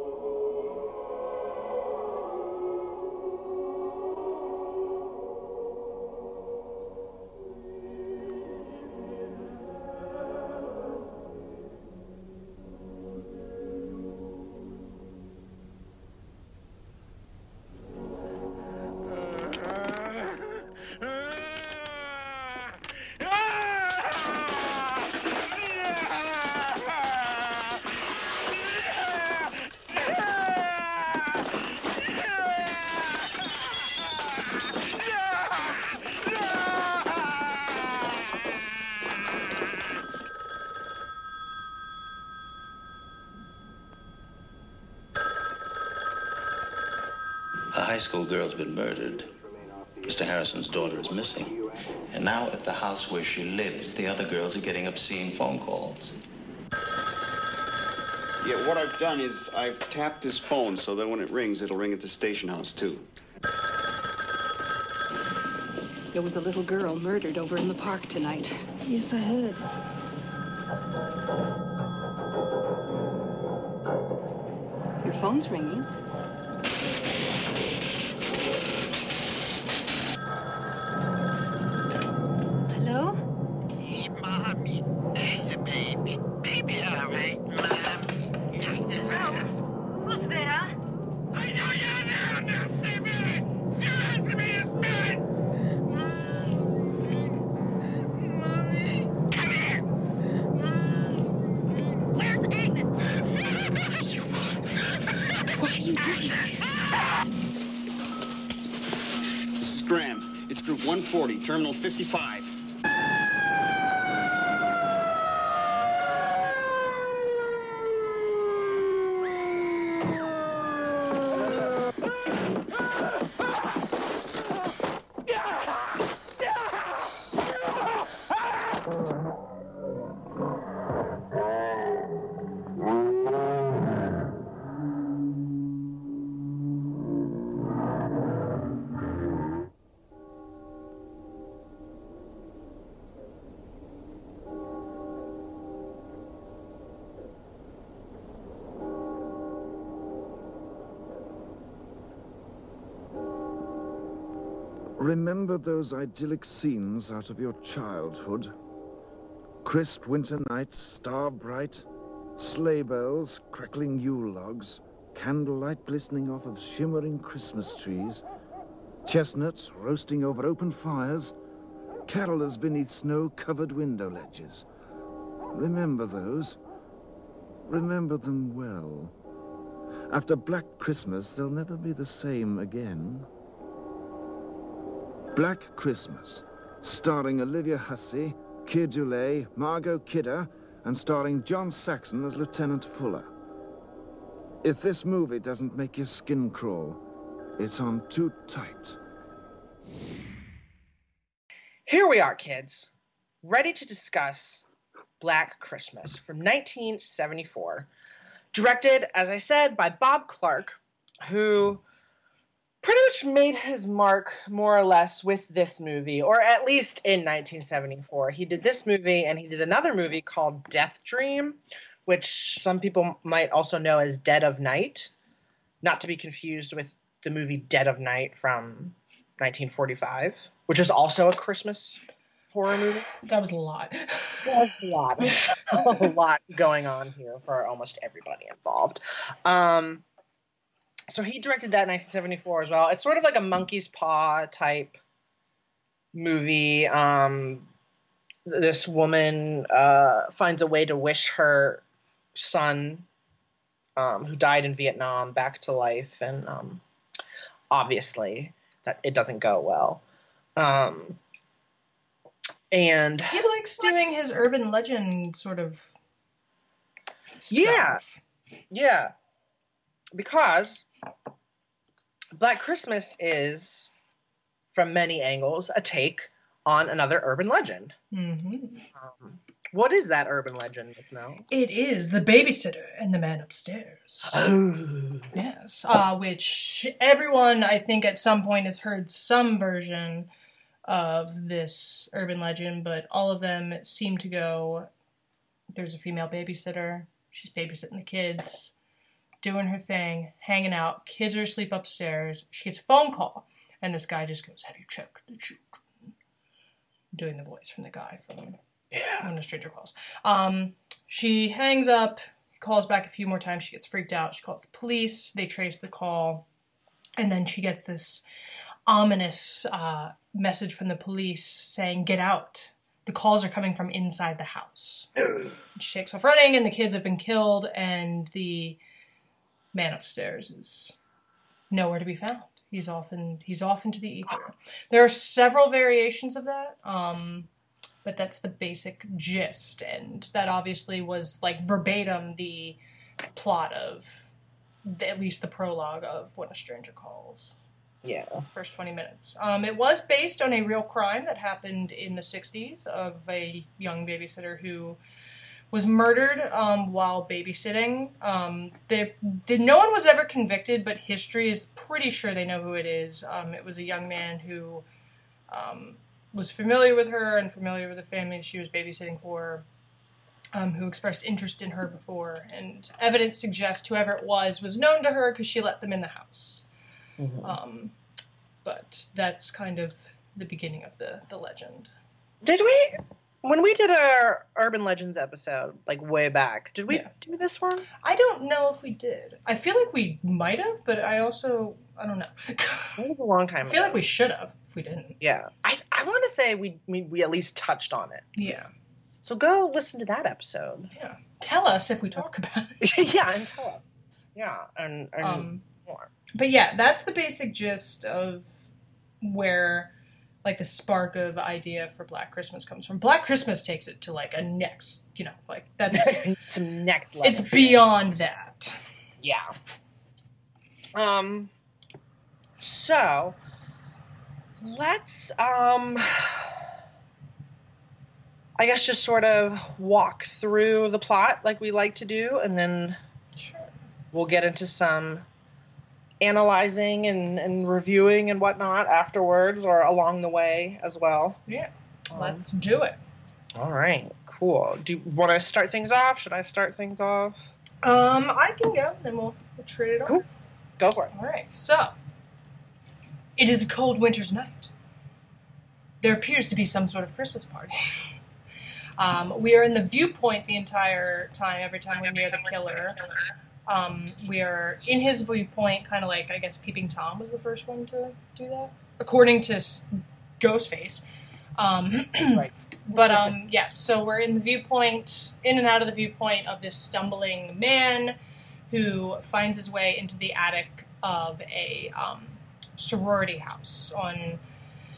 Girl's been murdered. Mr. Harrison's daughter is missing. And now at the house where she lives, the other girls are getting obscene phone calls. Yeah, what I've done is I've tapped this phone so that when it rings, it'll ring at the station house, too. There was a little girl murdered over in the park tonight. Yes, I heard. Your phone's ringing. Terminal 55. Remember those idyllic scenes out of your childhood? Crisp winter nights, star bright, sleigh bells, crackling Yule logs, candlelight glistening off of shimmering Christmas trees, chestnuts roasting over open fires, carolers beneath snow-covered window ledges. Remember those. Remember them well. After Black Christmas, they'll never be the same again. Black Christmas, starring Olivia Hussey, Keir Dullea, Margot Kidder, and starring John Saxon as Lieutenant Fuller. If this movie doesn't make your skin crawl, it's on too tight. Here we are, kids, ready to discuss Black Christmas from 1974, directed, as I said, by Bob Clark, who pretty much made his mark more or less with this movie, or at least in 1974. He did this movie and he did another movie called Death Dream, which some people might also know as Dead of Night, not to be confused with the movie Dead of Night from 1945, which is also a Christmas horror movie. That was a lot. There's a lot, a lot going on here for almost everybody involved. Um, so he directed that in 1974 as well. It's sort of like a monkey's paw type movie. Um, this woman uh, finds a way to wish her son, um, who died in Vietnam, back to life, and um, obviously that it doesn't go well. Um, and He likes doing his urban legend sort of. Stuff. Yeah. Yeah. Because Black Christmas is, from many angles, a take on another urban legend. Mhm. Um, what is that urban legend, Miss Mel? It is the babysitter and the man upstairs. Yes, uh, which everyone I think at some point has heard some version of this urban legend, but all of them seem to go. There's a female babysitter. She's babysitting the kids, doing her thing, hanging out. Kids are asleep upstairs. She gets a phone call, and this guy just goes, "Have you checked the children?" Doing the voice from the guy from Yeah. when a stranger calls. Um, she hangs up, calls back a few more times. She gets freaked out. She calls the police. They trace the call, and then she gets this ominous uh, message from the police saying, "Get out." The calls are coming from inside the house. She takes off running, and the kids have been killed, and the man upstairs is nowhere to be found. He's off in, he's off into the ether. There are several variations of that. Um, but that's the basic gist and that obviously was like verbatim the plot of the, at least the prologue of when a stranger calls Yeah. first 20 minutes um, it was based on a real crime that happened in the 60s of a young babysitter who was murdered um, while babysitting um, the, the, no one was ever convicted but history is pretty sure they know who it is um, it was a young man who um, was familiar with her and familiar with the family she was babysitting for, um, who expressed interest in her before. And evidence suggests whoever it was was known to her because she let them in the house. Um, but that's kind of the beginning of the, the legend. Did we, when we did our urban legends episode, like way back, did we Yeah. do this one? I don't know if we did. I feel like we might have, but I also, I don't know. It was a long time I feel ago. like we should have if we didn't. Yeah. I, I want to say we, we we at least touched on it. Yeah. So go listen to that episode. Yeah. Tell us if we talk about it. yeah, and tell us. Yeah, and, and Um, more. but yeah, that's the basic gist of where like the spark of idea for Black Christmas comes from. Black Christmas takes it to like a next, you know, like that's Some next level. it's beyond that. Yeah. Um. So, let's um. I guess just sort of walk through the plot like we like to do, and then Sure. we'll get into some analyzing and, and reviewing and whatnot afterwards or along the way as well. Yeah. Um, Let's do it. all right, cool. Do you want to start things off? Should I start things off? Um, I can go, and then we'll, we'll trade it off. Cool. Go for it. All right, so it is a cold winter's night. There appears to be some sort of Christmas party. um, we are in the viewpoint the entire time. Every time we're near the killer, um, we are in his viewpoint, kind of like I guess Peeping Tom was the first one to do that, according to S- Ghostface. Um, Right. but um, yes, so we're in the viewpoint, in and out of the viewpoint of this stumbling man who finds his way into the attic of a um, sorority house on